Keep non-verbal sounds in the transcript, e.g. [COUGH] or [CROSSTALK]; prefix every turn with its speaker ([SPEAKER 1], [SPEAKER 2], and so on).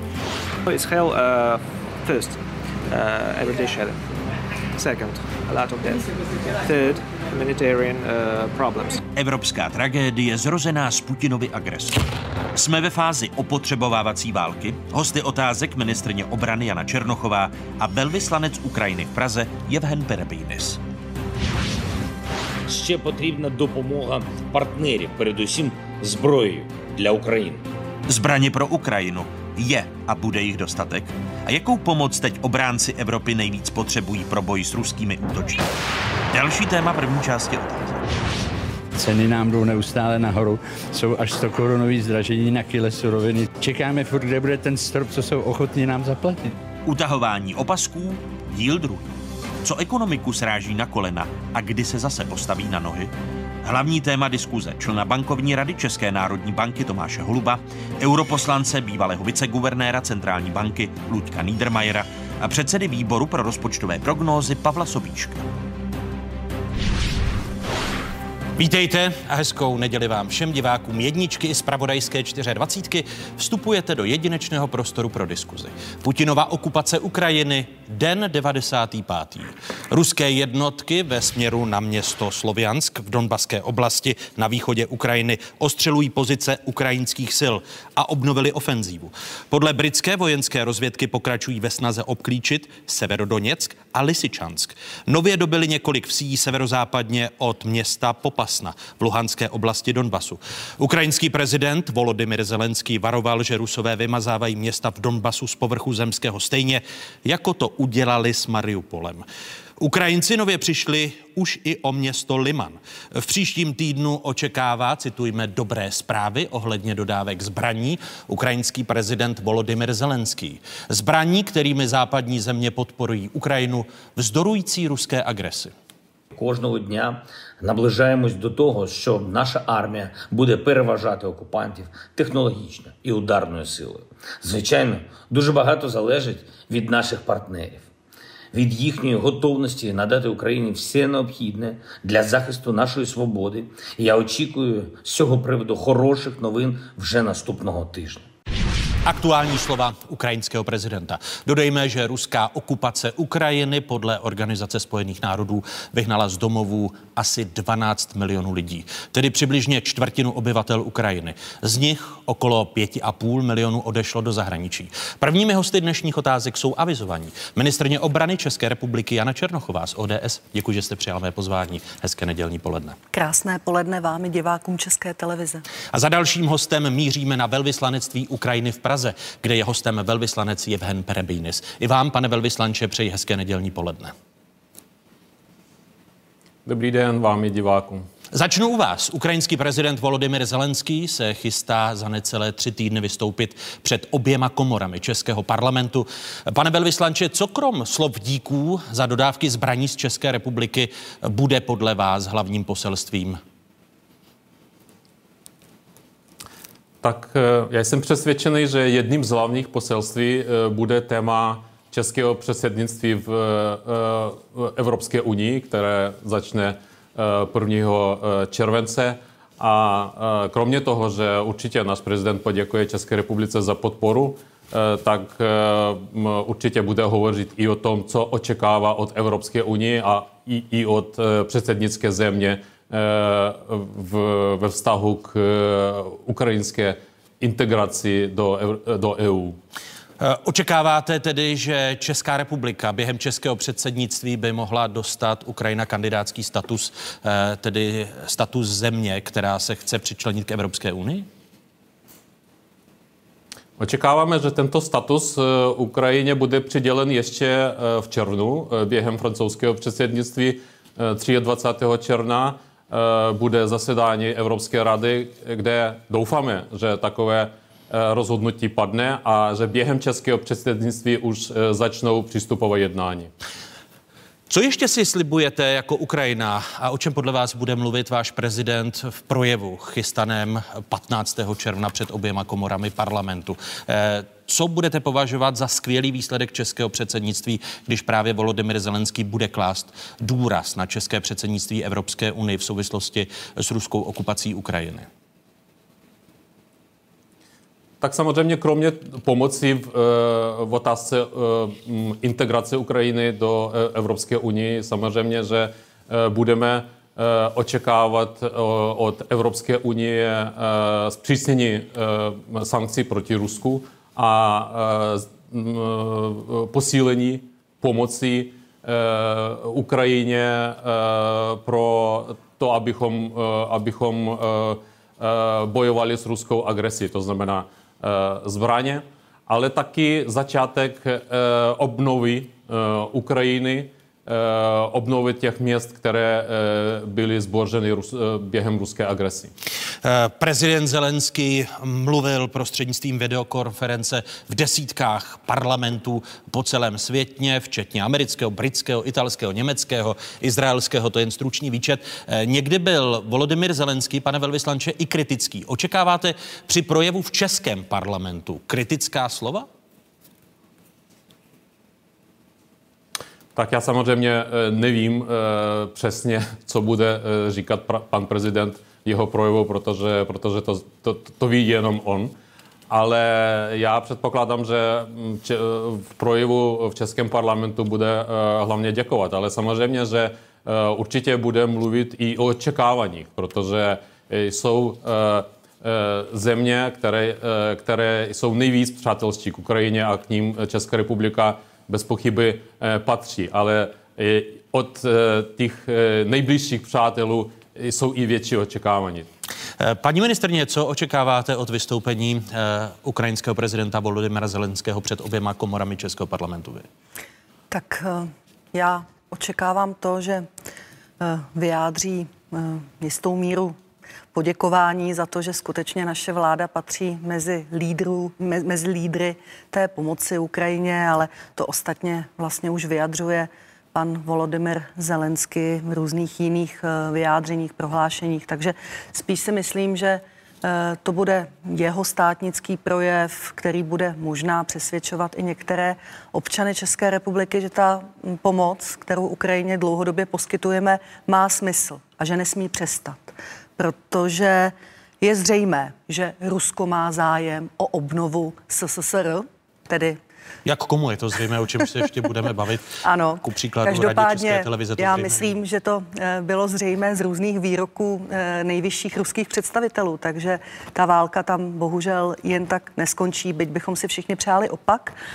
[SPEAKER 1] Israel uh, first, uh, everyday shadow. Second, a lot of death. Third, humanitarian uh, problems.
[SPEAKER 2] Evropská tragédie zrozená z Putinovy agrese. Jsme ve fázi opotřebovávací války. Hosty otázek ministrně obrany Jana Černochová a velvyslanec Ukrajiny v Praze Jevhen Perebýnis
[SPEAKER 3] ще потрібна допомога партнерів, передусім зброєю для України.
[SPEAKER 2] Zbraně pro Ukrajinu je a bude jich dostatek. A jakou pomoc teď obránci Evropy nejvíc potřebují pro boj s ruskými útočníky? Další téma první části otázky.
[SPEAKER 4] Ceny nám jdou neustále nahoru, jsou až 100 korunový zdražení na kile suroviny. Čekáme furt, kde bude ten strop, co jsou ochotní nám zaplatit.
[SPEAKER 2] Utahování opasků, díl druhý. Co ekonomiku sráží na kolena a kdy se zase postaví na nohy? Hlavní téma diskuze člena bankovní rady České národní banky Tomáše Holuba, europoslance bývalého viceguvernéra centrální banky Luďka Niedermayera a předsedy výboru pro rozpočtové prognózy Pavla Sobíčka. Vítejte a hezkou neděli vám všem divákům jedničky i z Pravodajské 24. Vstupujete do jedinečného prostoru pro diskuzi. Putinova okupace Ukrajiny, den 95. Ruské jednotky ve směru na město Sloviansk v Donbaské oblasti na východě Ukrajiny ostřelují pozice ukrajinských sil a obnovili ofenzívu. Podle britské vojenské rozvědky pokračují ve snaze obklíčit Severodoněck a Lysyčansk. Nově dobili několik vsí severozápadně od města Popasna v Luhanské oblasti Donbasu. Ukrajinský prezident Volodymyr Zelenský varoval, že Rusové vymazávají města v Donbasu z povrchu zemského stejně, jako to udělali s Mariupolem. Ukrajinci nově přišli už i o město Liman. V příštím týdnu očekává, citujme, dobré zprávy ohledně dodávek zbraní ukrajinský prezident Volodymyr Zelenský. Zbraní, kterými západní země podporují Ukrajinu, vzdorující ruské agresi.
[SPEAKER 3] Кожного дня наближаємось до того, що наша армія буде переважати окупантів технологічно і ударною силою. Звичайно, дуже багато залежить від наших партнерів, від їхньої готовності надати Україні все необхідне для захисту нашої свободи. І я очікую з цього приводу хороших новин вже наступного тижня.
[SPEAKER 2] Aktuální slova ukrajinského prezidenta. Dodejme, že ruská okupace Ukrajiny podle Organizace spojených národů vyhnala z domovů asi 12 milionů lidí, tedy přibližně čtvrtinu obyvatel Ukrajiny. Z nich okolo 5,5 milionů odešlo do zahraničí. Prvními hosty dnešních otázek jsou avizovaní. Ministrně obrany České republiky Jana Černochová z ODS. Děkuji, že jste přijal mé pozvání. Hezké nedělní poledne.
[SPEAKER 5] Krásné poledne vám i divákům České televize.
[SPEAKER 2] A za dalším hostem míříme na velvyslanectví Ukrajiny v Praze, kde je hostem velvyslanec Jevhen Perebýnis. I vám, pane velvyslanče, přeji hezké nedělní poledne.
[SPEAKER 6] Dobrý den vám i divákům.
[SPEAKER 2] Začnu u vás. Ukrajinský prezident Volodymyr Zelenský se chystá za necelé tři týdny vystoupit před oběma komorami Českého parlamentu. Pane velvyslanče, co krom slov díků za dodávky zbraní z České republiky bude podle vás hlavním poselstvím
[SPEAKER 6] Tak eh, já jsem přesvědčený, že jedním z hlavních poselství eh, bude téma českého předsednictví v eh, Evropské unii, které začne 1. července. A kromě toho, že určitě náš prezident poděkuje České republice za podporu, tak určitě bude hovořit i o tom, co očekává od Evropské unie a i, i od předsednické země v, ve vztahu k ukrajinské integraci do, do EU.
[SPEAKER 2] Očekáváte tedy, že Česká republika během českého předsednictví by mohla dostat Ukrajina kandidátský status, tedy status země, která se chce přičlenit k Evropské unii?
[SPEAKER 6] Očekáváme, že tento status Ukrajině bude přidělen ještě v červnu během francouzského předsednictví 23. června. Eh, bude zasedání Evropské rady, kde doufáme, že takové eh, rozhodnutí padne a že během českého předsednictví už eh, začnou přístupové jednání.
[SPEAKER 2] Co ještě si slibujete jako Ukrajina a o čem podle vás bude mluvit váš prezident v projevu chystaném 15. června před oběma komorami parlamentu? Co budete považovat za skvělý výsledek českého předsednictví, když právě Volodymyr Zelenský bude klást důraz na české předsednictví Evropské unie v souvislosti s ruskou okupací Ukrajiny?
[SPEAKER 6] Tak samozřejmě kromě pomoci v, eh, v otázce eh, integrace Ukrajiny do eh, Evropské unie, samozřejmě, že budeme očekávat od Evropské unie zpřísnění sankcí proti Rusku a posílení pomoci Ukrajině pro to, abychom, abychom bojovali s ruskou agresí. To znamená Eh, zbraně, ale taky začátek eh, obnovy eh, Ukrajiny, obnovy těch měst, které byly zbořeny během ruské agresi.
[SPEAKER 2] Prezident Zelenský mluvil prostřednictvím videokonference v desítkách parlamentů po celém světě, včetně amerického, britského, italského, německého, izraelského, to je jen stručný výčet. Někdy byl Volodymyr Zelenský, pane velvyslanče, i kritický. Očekáváte při projevu v českém parlamentu kritická slova?
[SPEAKER 6] Tak já samozřejmě eh, nevím eh, přesně, [LAUGHS] co bude eh, říkat pan prezident jeho projevu, protože, protože to, to, to ví jenom on. Ale já předpokládám, že mm, v projevu v Českém parlamentu bude hlavně děkovat. Ale samozřejmě, že určitě bude mluvit i o očekáváních, protože jsou země, které, které jsou nejvíc přátelští k Ukrajině a k ním Česká republika bez pochyby eh, patří, ale eh, od eh, těch nejbližších přátelů jsou i větší očekávání.
[SPEAKER 2] Paní ministrně, co očekáváte od vystoupení ukrajinského prezidenta Volodymyra Zelenského před oběma komorami Českého parlamentu?
[SPEAKER 5] Tak já očekávám to, že vyjádří jistou míru poděkování za to, že skutečně naše vláda patří mezi, lídrů, me, mezi lídry té pomoci Ukrajině, ale to ostatně vlastně už vyjadřuje pan Volodymyr Zelensky v různých jiných eh, vyjádřeních, prohlášeních. Takže spíš si myslím, že eh, to bude jeho státnický projev, který bude možná přesvědčovat i některé občany České republiky, že ta hm, pomoc, kterou Ukrajině dlouhodobě poskytujeme, má smysl a že nesmí přestat protože je zřejmé, že Rusko má zájem o obnovu SSSR, tedy
[SPEAKER 2] jak komu je to zřejmé, o čem se ještě budeme bavit? [LAUGHS]
[SPEAKER 5] Ano,
[SPEAKER 2] ku příkladu
[SPEAKER 5] každopádně
[SPEAKER 2] České televize. To
[SPEAKER 5] já
[SPEAKER 2] zřejmě.
[SPEAKER 5] myslím, že to eh, bylo zřejmé z různých výroků eh, nejvyšších ruských představitelů, takže ta válka tam bohužel jen tak neskončí, byť bychom si všichni přáli opak.